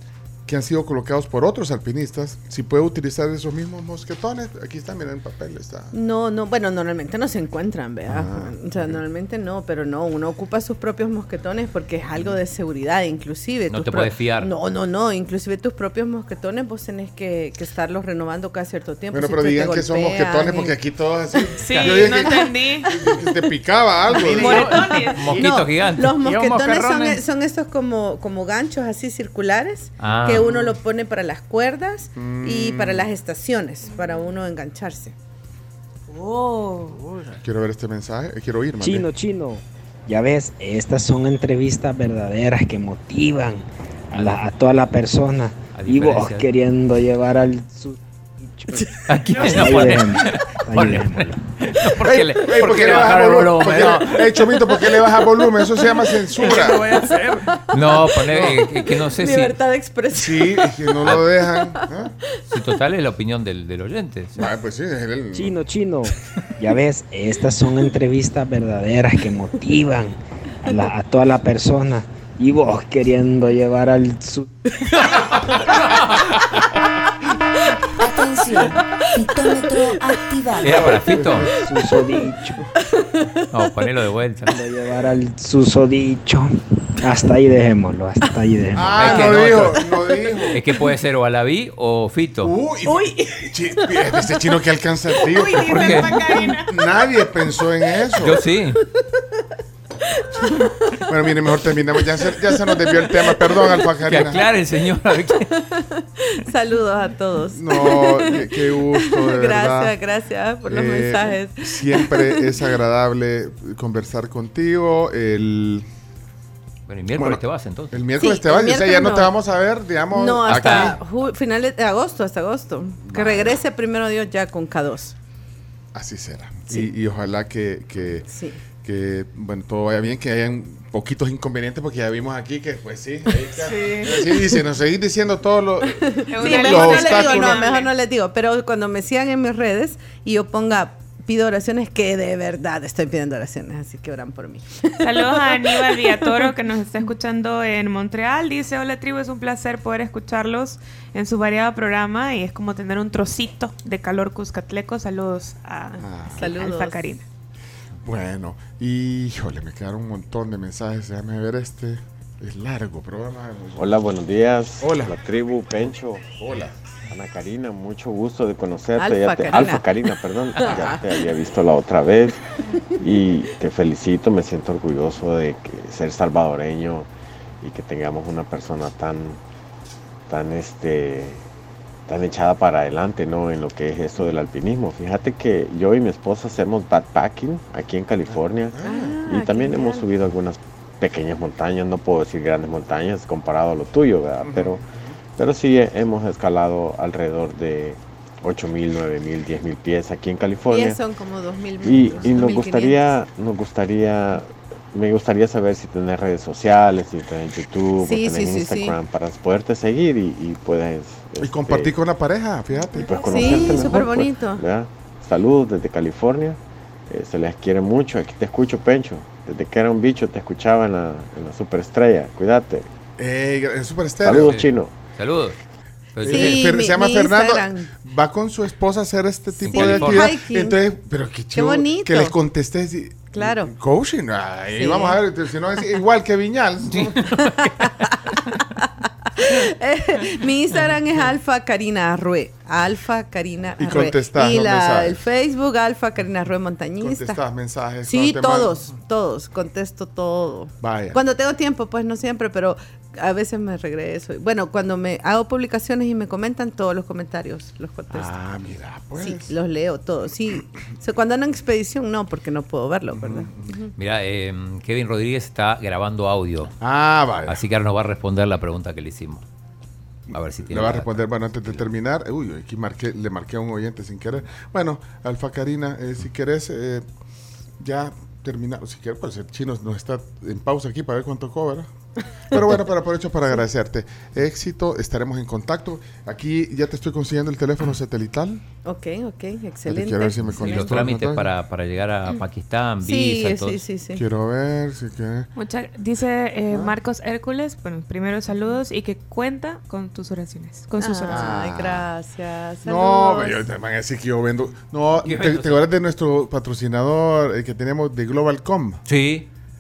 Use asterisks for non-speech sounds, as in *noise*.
que han sido colocados por otros alpinistas, si puede utilizar esos mismos mosquetones, aquí está, miren el papel, está. No, no, bueno, normalmente no se encuentran, ¿verdad? Ah, o sea, normalmente no, pero no, uno ocupa sus propios mosquetones porque es algo de seguridad, inclusive. No te puedes fiar. No, no, no, inclusive tus propios mosquetones vos tenés que, que estarlos renovando cada cierto tiempo. Bueno, si pero digan que son mosquetones y- porque aquí todos así. Sí, Yo dije no que- entendí. *laughs* que te picaba algo. Moretones. Mosquito No, gigante. Los mosquetones son, moscarrones. son estos como, como ganchos así circulares Ah. que uno lo pone para las cuerdas y Mm. para las estaciones, para uno engancharse. Oh. Quiero ver este mensaje, eh, quiero oír, Chino, bien. chino. Ya ves, estas son entrevistas verdaderas que motivan a, la- a toda la persona. A Y vos queriendo llevar al... su- *laughs* Aquí Ahí no pone- dejémoslo, ahí pone- dejémoslo. ¿Por qué le, por ¿por qué qué le el volumen? ¿Por qué- Ey, Chomito, ¿por qué le baja volumen? Eso se llama *laughs* censura. No, poner eh, que no sé si, Libertad de expresión. Sí, es que no lo dejan. ¿eh? si total es la opinión del, del oyente. sí. Ah, pues sí, es el- Chino, chino. Ya ves, estas son entrevistas verdaderas que motivan a, la- a toda la persona. Y vos queriendo llevar al... su- *laughs* Fitómetro activado. ¿Era para Fito? susodicho. No, ponelo de vuelta. Queriendo llevar al susodicho. Hasta ahí dejémoslo, hasta ahí dejémoslo. Ah, Es que no no, dijo, esto- no dijo. Es que puede ser o Alaví o Fito. Uy, chi- este chino que alcanza el tío. Uy, ¿por dice qué? el Macarena. Nadie pensó en eso. Yo sí. Bueno, mire, mejor terminamos. Ya se, ya se nos desvió el tema. Perdón, Alfa Que aclare el señor. *laughs* Saludos a todos. No, qué, qué gusto, de verdad. Gracias, gracias por los Eh, mensajes. Siempre *laughs* es agradable conversar contigo. El, Bueno, y miércoles Bueno, te vas entonces. el miércoles Sí, te vas. el O sea, ya no, no. te vamos a ver, digamos. No, hasta finales de agosto, hasta agosto. Que regrese primero Dios ya con K2. Así será. Sí. Y, y ojalá que, que, Sí. Que, bueno, todo vaya bien, que hayan poquitos inconvenientes, porque ya vimos aquí que, pues sí. ahí está. Sí. Sí, dice, nos seguís diciendo todo lo. Sí, Los mejor no digo, no, mejor no les digo. Pero cuando me sigan en mis redes y yo ponga pido oraciones, que de verdad estoy pidiendo oraciones, así que oran por mí. Saludos a *laughs* Aníbal Villatoro que nos está escuchando en Montreal. Dice, hola tribu, es un placer poder escucharlos en su variado programa y es como tener un trocito de calor cuscatleco. Saludos a Ah. Saludos. Alfa Karina. Bueno, y híjole, me quedaron un montón de mensajes. Déjame ver este. Es largo, pero vamos a ver. Hola, buenos días. Hola. La tribu, Pencho. Hola. Ana Karina, mucho gusto de conocerte. Alfa Ya te- Karina. Alfa Karina, perdón. *laughs* Ya te había visto la otra vez. Y te felicito, me siento orgulloso de que ser salvadoreño y que tengamos una persona tan, tan este tan echada para adelante, ¿no? En lo que es esto del alpinismo. Fíjate que yo y mi esposa hacemos backpacking aquí en California Ah, y también hemos subido algunas pequeñas montañas, no puedo decir grandes montañas comparado a lo tuyo, ¿verdad? Pero, pero sí he- hemos escalado alrededor de 8.000, 9.000, 10.000 pies aquí en Y California. son como 2000 Y, metros, y nos 2500. gustaría, nos gustaría, me gustaría saber si tenés redes sociales, si tenés YouTube, Sí, o tenés sí, sí, sí. Instagram para poderte seguir y, y puedes Y este, compartir con la pareja, fíjate. y pues Sí, súper pues, bonito. Saludos desde California. eh, se les quiere mucho. Aquí te escucho, Pencho. Desde que era un bicho te escuchaba en la, en la superestrella. Cuídate. Ey, es súper estéreo. Saludos, Sí. chino. Saludos. Pero Eh, Sí, Fer- mi- se llama mi Fernando. Instagram. Va con su esposa a hacer este tipo Sí. de actividad. Entonces, pero qué chido. bonito. Que les contestes. Y- Claro. Coaching. Ay, Sí. Vamos a ver. Si no es igual que Viñal. *laughs* Eh, *laughs* mi Instagram es Alfa Karina Arrue. Alfa Karina Y Arrue. contestás Y la, el Facebook, Alfa Karina Arrue Montañista. Contestas mensajes. Sí, todos, todos, contesto todo. Vaya. Cuando tengo tiempo, pues no siempre, pero a veces me regreso. Bueno, cuando me hago publicaciones y me comentan todos los comentarios, los contesto. Ah, mira, pues. Sí, los leo todos. Sí, O sea, cuando ando en expedición, no, porque no puedo verlo, ¿verdad? Mira, eh, Kevin Rodríguez está grabando audio. Ah, vaya. Así que ahora nos va a responder la pregunta que le hicimos. A ver si tiene. Le va a responder, bueno, antes de terminar, uy, aquí marqué, le marqué a un oyente sin querer. Bueno, Alfa Karina, eh, si querés, eh, ya terminar, si quieres, pues el chino nos está en pausa aquí para ver cuánto cobra. Pero bueno, pero aprovecho para agradecerte. Éxito, estaremos en contacto. Aquí ya te estoy consiguiendo el teléfono satelital. Ok, ok, excelente. quiero ver si me Y excelente. los trámites para, para llegar a Pakistán, Sí, visa sí, todo. sí, sí. Quiero ver si que... Mucha- dice eh, Ah. Marcos Hércules, bueno, primero saludos y que cuenta con tus oraciones, con sus oraciones. Ay, gracias. No, saludos. yo- te van a decir que yo vendo. No, ¿Qué ¿te, vendo? te acuerdas de nuestro patrocinador eh, que tenemos de Globalcom? Sí.